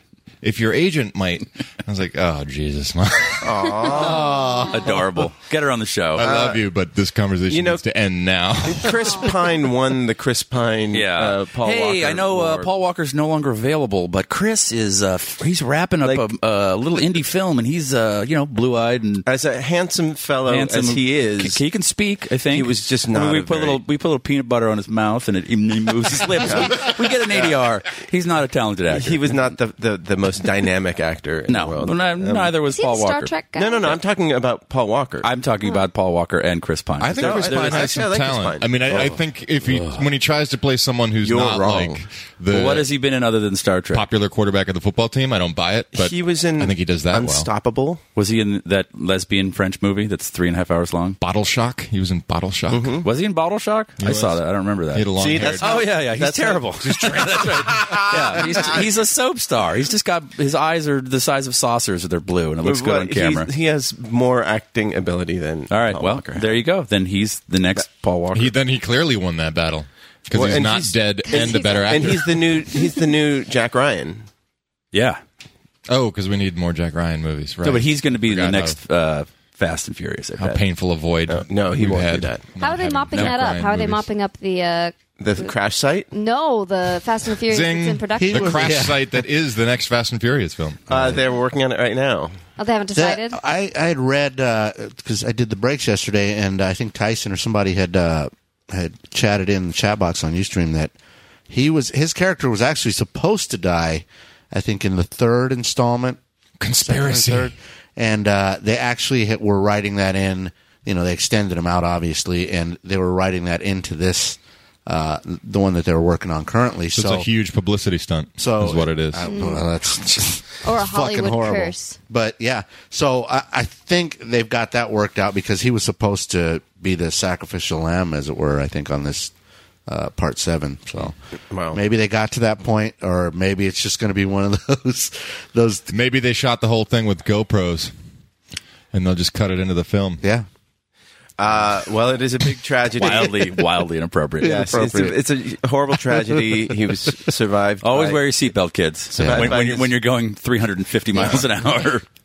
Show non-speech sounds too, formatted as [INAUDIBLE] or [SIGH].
if your agent might. I was like, oh Jesus, [LAUGHS] mom, Adorable. Get her on the show. Um, I love you, but this conversation Uh, you know- needs to end now. Chris Pine won the Chris Pine. yeah. uh, Paul hey, Walker I know uh, Award. Paul Walker's no longer available, but Chris is uh, f- he's wrapping up a, a little indie film, and he's uh, you know blue eyed and as a handsome fellow handsome. as he is, he can speak. I think He was just I mean, not we a put a very- little we put a little peanut butter on his mouth, and it, he moves his [LAUGHS] lips. We, we get an ADR. He's not a talented actor. he was not the, the, the most dynamic actor in no, the world. well, no- neither was Is he Paul the Star Walker. Trek guy? no, no, no. I'm talking about Paul Walker. I'm talking about Paul Walker and Chris Pine. I think No, Chris I- Pine actually, has some I like Chris Pine. talent. I mean, I, I think if he when he tries to play someone who's You're not wrong. like the Well, what has he been in other than Star Trek? popular quarterback of the football team, I don't buy it. But he was in. I think he does that well. Unstoppable. was he in that lesbian French movie that's three and a half hours long? Bottle Shock. He was in Bottle Shock. Was he in Bottle Shock? I was. saw that. I don't remember He had a that. long Mm-hmm. See, hair. that's Oh yeah, yeah. He's That's [LAUGHS] terrible. that's right. Yeah, he's, he's a soap star. He's just got his eyes are the size of saucers. They're blue, and it looks good Well, on camera. He, he has more acting ability than. All right. Paul well, Walker. there you go. Then he's the next Paul Walker. he then he clearly won that battle because Well, he's and not he's- dead and, a better actor. and he's the new. He's the new Jack Ryan. yeah. oh, because we need more Jack Ryan movies, right? No, but he's going to be the Forgot next uh, Fast and Furious. I How, how bet. painful a void. no, he we've won't do had that. not How are they having mopping Jack that up? Ryan How are they movies. mopping up the uh, The crash site. Uh, no the Fast and the Furious that's Zing! in production? The was- crash Yeah. site that is the next Fast and [LAUGHS] Furious film. Uh, they're working on it right now. oh, they haven't That- decided. I, I had read because I did the breaks yesterday, and I think Tyson or somebody had uh, had chatted in the chat box on UStream that he was his character was actually supposed to die. I think in the third installment, second or Conspiracy. third, and uh, they actually hit, were writing that in. You know, they extended him out obviously, and they were writing that into this. Uh, the one that they were working on currently. So So, it's a huge publicity stunt. so is what it is. I don't know, that's [LAUGHS] Or a fucking Hollywood horrible. curse. But yeah, so I, I think they've got that worked out because he was supposed to be the sacrificial lamb, as it were. I think on this uh, part seven. So Wow. maybe they got to that point, or maybe it's just going to be one of [LAUGHS] those those. Maybe they shot the whole thing with GoPros, and they'll just cut it into the film. Yeah, Uh, well, it is a big tragedy. wildly, wildly inappropriate. Yes, it's a, it's a horrible tragedy. He was survived. Always by- wear your seatbelt, kids. Yeah. When, when, By you're, his- when you're going 350 miles [LAUGHS] an hour, [LAUGHS]